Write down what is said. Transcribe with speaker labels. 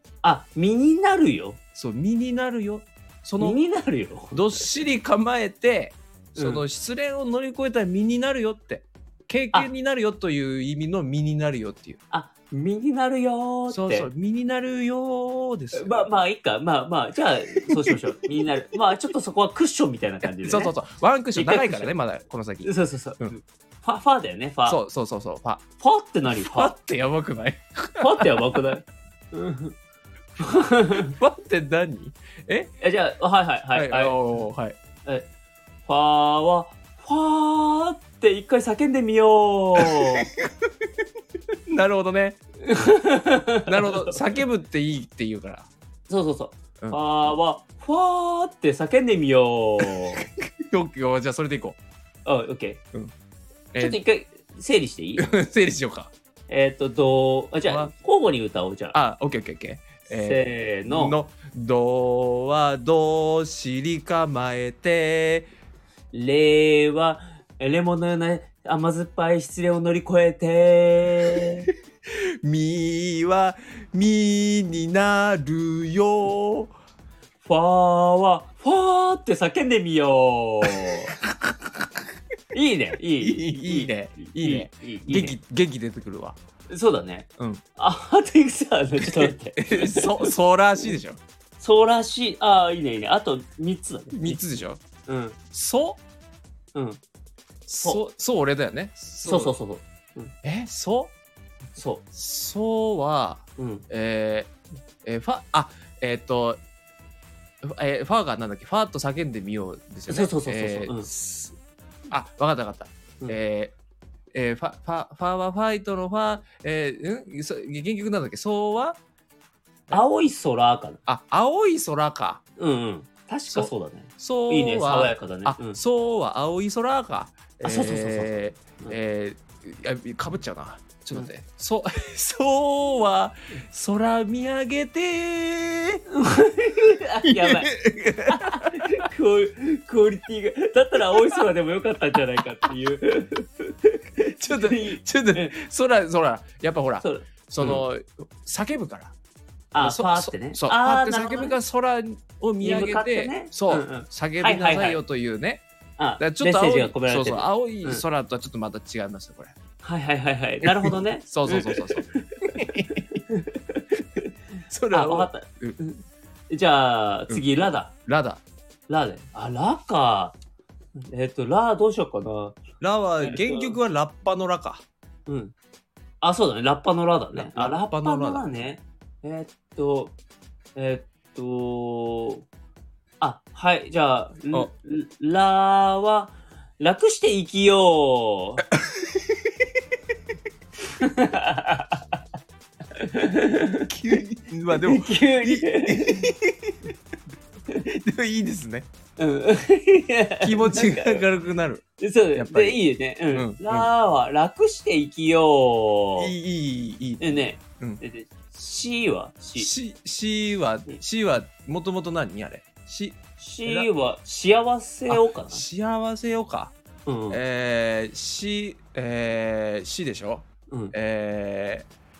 Speaker 1: あ、身になるよ。
Speaker 2: そう、みになるよ。そ
Speaker 1: 身
Speaker 2: の、
Speaker 1: になるよ。
Speaker 2: どっしり構えて、
Speaker 1: うん
Speaker 2: その失恋を乗り越えた身になるよって、経験になるよという意味の身になるよっていう。
Speaker 1: あ、身になるよーって。
Speaker 2: そうそう、身になるよーです。
Speaker 1: まあまあ、いいか。まあまあ、じゃあ、そうしまし ょう。身になる。まあ、ちょっとそこはクッションみたいな感じで、ね。
Speaker 2: そうそうそう、ワンクッション長いか
Speaker 1: 一回クッ
Speaker 2: ら
Speaker 1: ショ
Speaker 2: ね、まだこの先。
Speaker 1: そうそうそう。
Speaker 2: うん
Speaker 1: ファ、ファだよね、ファ。
Speaker 2: そうそうそうそう、ファ。
Speaker 1: ファって何フ
Speaker 2: ファ
Speaker 1: ァ
Speaker 2: ってやばくない
Speaker 1: ファってやばくないうん
Speaker 2: ファって何え
Speaker 1: えじゃあ、はいはいはい。はい、
Speaker 2: おーはい。
Speaker 1: ファは、ファーって一回叫んでみよう。
Speaker 2: なるほどね。 なるほ ど。叫ぶっていいって言うから。
Speaker 1: そうそうそう。
Speaker 2: うん
Speaker 1: ファは、ファーって叫んでみよ う。
Speaker 2: よくよ、じゃあそれでいこう。
Speaker 1: あ、オッケー。
Speaker 2: え
Speaker 1: ちょっと一回整理 していい
Speaker 2: ー整理しようか。
Speaker 1: えっと、どう、あ、じゃあ
Speaker 2: わ、
Speaker 1: 交互に歌おう、じゃあ。
Speaker 2: あ、オッケーオッケーオッケー。えー
Speaker 1: せーの。
Speaker 2: どはどしり構えて
Speaker 1: レは、レモンのような甘酸っぱい失恋を乗り越え て。
Speaker 2: みはみになるよ
Speaker 1: ファーは、ファーって叫んでみよう。いいね、いい。
Speaker 2: いいいいねいいね。
Speaker 1: いいいい
Speaker 2: 元
Speaker 1: ね
Speaker 2: 気元気出てくるわ
Speaker 1: そうだね。
Speaker 2: うん。
Speaker 1: あ、あといくつあるのちょっと待って。
Speaker 2: そそうらしいでしょ
Speaker 1: そうらしい。ああ、いいね、いいね。あと三つだね。
Speaker 2: 三。つでしょ
Speaker 1: うん。
Speaker 2: そ
Speaker 1: うん。
Speaker 2: そそう俺だよね
Speaker 1: そ
Speaker 2: そ
Speaker 1: うそうそうそう。
Speaker 2: えそ
Speaker 1: そ
Speaker 2: そうは
Speaker 1: う。うん。
Speaker 2: えーえーファあえっ、とファえーファーがなんだっけファーと叫んでみようですよね。
Speaker 1: そうそうそうそうそう
Speaker 2: えー
Speaker 1: うん
Speaker 2: すあわかったわかった。
Speaker 1: うん
Speaker 2: えーえーファファファはファイトのファえー、うんそ原曲なんだっけそうは
Speaker 1: 青い空かな。
Speaker 2: あ、青い空か。
Speaker 1: うんうん。確かそうだね。
Speaker 2: そうは。
Speaker 1: いいね、爽やかだね。
Speaker 2: あ、
Speaker 1: うん、
Speaker 2: そうは青い空か。
Speaker 1: あそうそうそうそうそう
Speaker 2: えー
Speaker 1: うん
Speaker 2: えーいやかぶっちゃうな。ちょっと待って。そ、 そうは空見上げて。
Speaker 1: あ やばい。クオリクオリティが。だったら青い空でもよかったんじゃないかっていう。
Speaker 2: ちょっと、ちょっと、空、空、やっぱほら、
Speaker 1: そう
Speaker 2: その、叫ぶから。
Speaker 1: あ、
Speaker 2: そ
Speaker 1: パーってね。
Speaker 2: そそう、パー
Speaker 1: あ
Speaker 2: って
Speaker 1: なるほど
Speaker 2: 叫ぶ
Speaker 1: ね
Speaker 2: が空を見上
Speaker 1: に向
Speaker 2: げ、
Speaker 1: かっててね
Speaker 2: そ
Speaker 1: う
Speaker 2: う、
Speaker 1: んうん
Speaker 2: 叫びな
Speaker 1: はいは
Speaker 2: さい
Speaker 1: いは
Speaker 2: よというね。
Speaker 1: あ
Speaker 2: だからちょ
Speaker 1: メ
Speaker 2: っ
Speaker 1: ッ
Speaker 2: と
Speaker 1: セージ
Speaker 2: 青
Speaker 1: が
Speaker 2: い、
Speaker 1: 込めら
Speaker 2: そ
Speaker 1: れ
Speaker 2: う
Speaker 1: て
Speaker 2: そう、
Speaker 1: る。
Speaker 2: 青い空とはちょっとまた違いますよ、これ。。
Speaker 1: はいはいはいはい。なるほどね
Speaker 2: そうそうそうそうそう。それ
Speaker 1: あ、
Speaker 2: は
Speaker 1: わかった。
Speaker 2: うん
Speaker 1: うんじゃあ、次、ラだ。
Speaker 2: ラだ。
Speaker 1: ラで。あ、ラか。えっと、ラどうしようかな。
Speaker 2: ラは原曲はラッパのラか。
Speaker 1: うん。あ、そうだね。ラッパのラだね。あ、
Speaker 2: ラ
Speaker 1: ラッ
Speaker 2: ッパ
Speaker 1: パ
Speaker 2: のラだ
Speaker 1: のラね。えーっと、えーっと、あ、はい。じゃあ、ん
Speaker 2: あ
Speaker 1: ラは、楽して生きよう。
Speaker 2: 急に まあでも
Speaker 1: 急に。
Speaker 2: でもいいですね。
Speaker 1: うん。
Speaker 2: 気持ちが明るくなる。
Speaker 1: そう
Speaker 2: や
Speaker 1: だ
Speaker 2: っぱり
Speaker 1: で、いいよね。うん。
Speaker 2: うん
Speaker 1: ラは、楽して生きよう。
Speaker 2: いいいいいい。
Speaker 1: でね、
Speaker 2: うん
Speaker 1: でで C は C。
Speaker 2: C C は C はもともと何あれ。し
Speaker 1: C は幸せをかな。
Speaker 2: 幸せよか。
Speaker 1: うんうん
Speaker 2: えー、しえー、しでしょ。
Speaker 1: うん。
Speaker 2: えー、